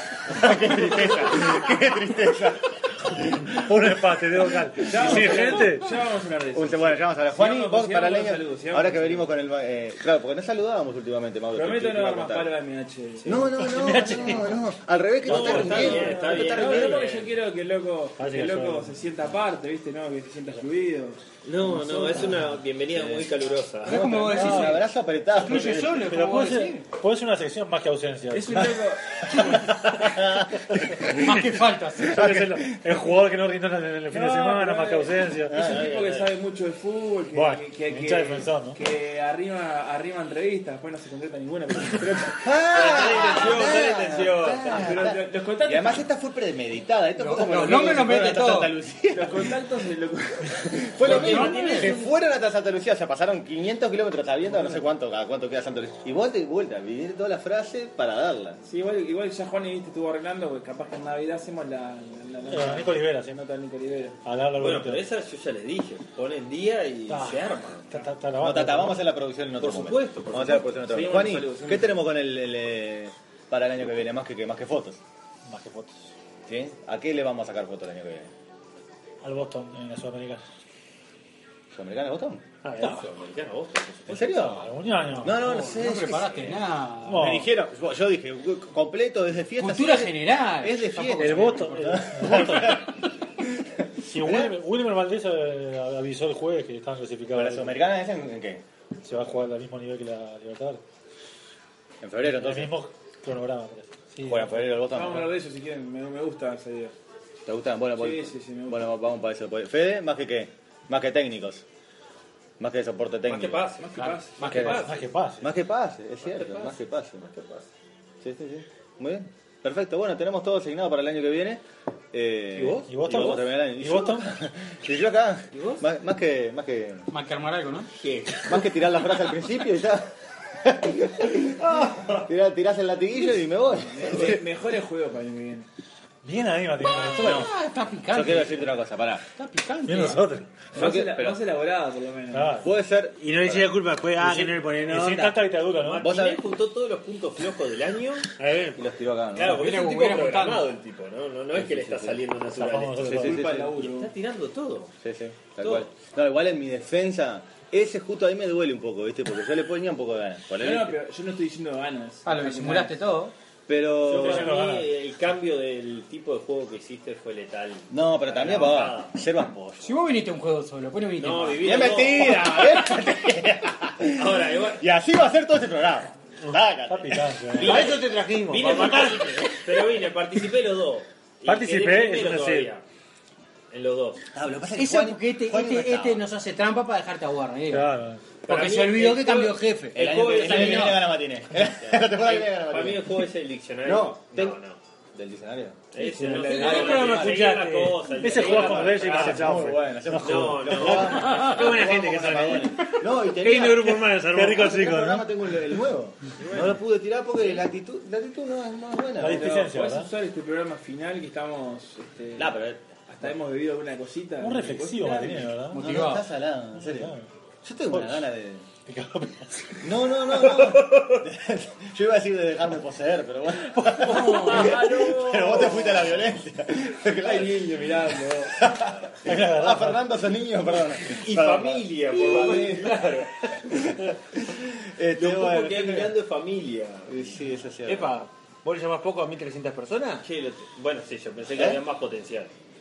Qué tristeza, qué tristeza. Un empate de local. Ya Y sin gente. Ya vamos a hablar de eso. Un, bueno, ya vamos a hablar. Juani, Sigamos, vos para sigamos leña. con saludos, sigamos Ahora con que saludos. venimos con el. ma- Eh, claro, porque no saludábamos últimamente, Mauro. Prometo te- te no iba a dar más contar. palo a MH. No, no, no, no, no. Al revés que no, No, está está rindiendo. bien, está no te bien. No, rindiendo. no, porque yo quiero que el loco, Ah, sí, que el yo- loco se sienta aparte, ¿viste? No, que se sienta fluido. No, no, es una bienvenida muy calurosa. Es como vos decís, No, un abrazo apretado. incluye solo, Pero como puede vos ser, decís. puede ser una sección más que ausencia. Es un loco. Más que faltas. Puede ser el, el jugador que no rindió en el, en el fin de No, Ah. semana, pero más que es- ausencia. Es un tipo que sabe mucho de fútbol, que, Bueno, que, que, hincha defensor, ¿no? que arrima, arrima entrevistas, después no se concreta ninguna. Pero, pero- Ah, pero lo- los Y contactos, además esta fue premeditada. Esto fue como los nombres que los mete fueron hasta todo. Santa Lucía. los contactos de lo- Fue lo Los mismo. nombres. Se fueron hasta Santa Lucía, o sea, pasaron 500 kilómetros sabiendo no sé cuánto, cada cuánto queda Santa Lucía. Y vuelta y vuelta, vivir toda la frase para darla. Sí, igual, igual ya Juan viste, estuvo arreglando, porque capaz que en Navidad hacemos la. la, la- Eh, Nico Olivera, sí. la nota de Nico Olivera. A darle Bueno, pero esa yo ya les dije. Ponen día y se arma. No, tata, vamos a hacer la producción en otro Por momento. supuesto, por vamos a hacer la producción en otro momento. Seguimos con Juani, saludos, ¿qué tenemos con el, el, eh, para el año que viene? Más que, que- más que fotos. Más que fotos. ¿sí? ¿A qué le vamos a sacar fotos el año que viene? Al Boston, en la Sudamericana. ¿Sudamericana Botón? Ah, Sudamericana, vos, por supuesto. ¿En serio? Algún año. No, no, no sé. No yo preparaste qué sé. nada. No. Me dijeron, yo dije, completo desde fiesta. Cultura sí, es de- general. Es de Tampoco fiesta. El Boston. el- el Boston. Si Wilmer, Wilmer Valdés eh, avisó el jueves que estaban clasificados. ¿Para la Sudamericana es en, en qué? Se va a jugar al mismo nivel que la Libertadores. En febrero, El entonces. mismo cronograma, parece. Sí. pues, Juega en febrero el Vamos a hablar Botón. de eso si quieren, me, me gusta esa idea. ¿Te gustan? Bueno, Sí, vol- sí, sí, me gusta. bueno, vamos para eso. Pues, Fede, más que qué? Más que técnicos. Más que soporte técnico. Más que pase. Más que pasa. Más que faltas. Más que pase. Más que pase, es cierto, más que pase. Más que pase. Sí, sí, sí. Muy bien. Perfecto, bueno, tenemos todo asignado para el año que viene. Eh, ¿Y vos? ¿Y vos, Tom? terminar el año. ¿Y yo? vos, Tom? y yo acá. Más, más que, más, que, Más que armar algo, ¿no? más que tirar la frase al principio y ya. Tirá- tirás el latiguillo y me voy. Me- Mejores juegos para el año que viene. Bien ahí, Mati. No. Ah, está Yo picante. quiero decirte una cosa, pará. Está picante. Bien nosotros. Más, que- ela- pero- más elaborada, por lo menos. Ah, Puede ser. Y no le eché la culpa después, ah, que no le ponen y sin onda. tanta dictadura, ¿no? Vos Martínez sabés- juntó todos los puntos flojos del año A ver, Y los tiró acá, ¿no? Claro, porque Viene es un como tipo viene programado apuntando. el tipo, ¿no? No, no es que le está saliendo natural. nosotros Sí, sí, sí, Culpa sí. del laburo. Está tirando todo. Sí, sí, tal Todo. cual. No, igual en mi defensa, ese justo ahí me duele un poco, ¿viste? Porque yo le ponía un poco de ganas. ponele, No, no, ¿viste? pero yo no estoy diciendo ganas. Ah, lo disimulaste todo. pero... Para no mí, gana. el cambio del tipo de juego que hiciste fue letal. No, pero también Para la para bajada. ser más pollo. Si vos viniste a un juego solo, pues no viniste. No, más. viví. ¡Es no. mentira! Ahora, igual. y así va a ser todo este programa. está picante. ¿eh? Para eso te trajimos. Vine, para matar. participé, pero vine, participé los dos. Y Participé, quedé es primero una todavía. En los dos. Ah, Eso porque este, este, este nos hace trampa para dejarte a Warner. digo. Claro. Para Porque mí se olvidó el que juego- cambió de jefe. El El año juego que el es año que viene el- gana Matinés. La temporada que viene gana Para mí Matinés. el juego es el diccionario. No, no, ten- no. ¿Del diccionario? Ese no, el- no, el- no, programa no, escuchaste. seguí la cosa, el- Ese seguí juego la con cosa. Reggie Ah, pasa chao. muy fue. bueno. hacemos No, juego. no. Lo jugamos. Qué buena Lo gente que jugamos son, con apagones. No, y Qué tenía... lindo grupo hermano, hermano. Qué rico Este chicos, programa ¿no? tengo el, el nuevo. No lo pude tirar porque la actitud, la actitud no es no es buena. La pero- deficiencia, ¿Puedes ¿verdad? usar este programa final que estamos. Este, No, pero Hasta hemos bebido alguna cosita. Un reflexivo, Claro. Matinés, ¿verdad? no, no está salado, en serio. Yo tengo una gana de. Picado a pedazos. No, no, no, no. Yo iba a decir de dejarme poseer, pero bueno. Ah, Pero vos te fuiste a la violencia. Hay niños mirando. Ah, Fernando son niños, perdón. Y Perdón, familia, perdón. por lo Y menos. Claro. Este, Lo poco bueno, que hay mirando es familia. Sí, eso es cierto. Epa, ¿vos le llamás poco a 1300 personas? eh. Che, lo- Bueno, sí, yo pensé que ¿Eh? había más potencial.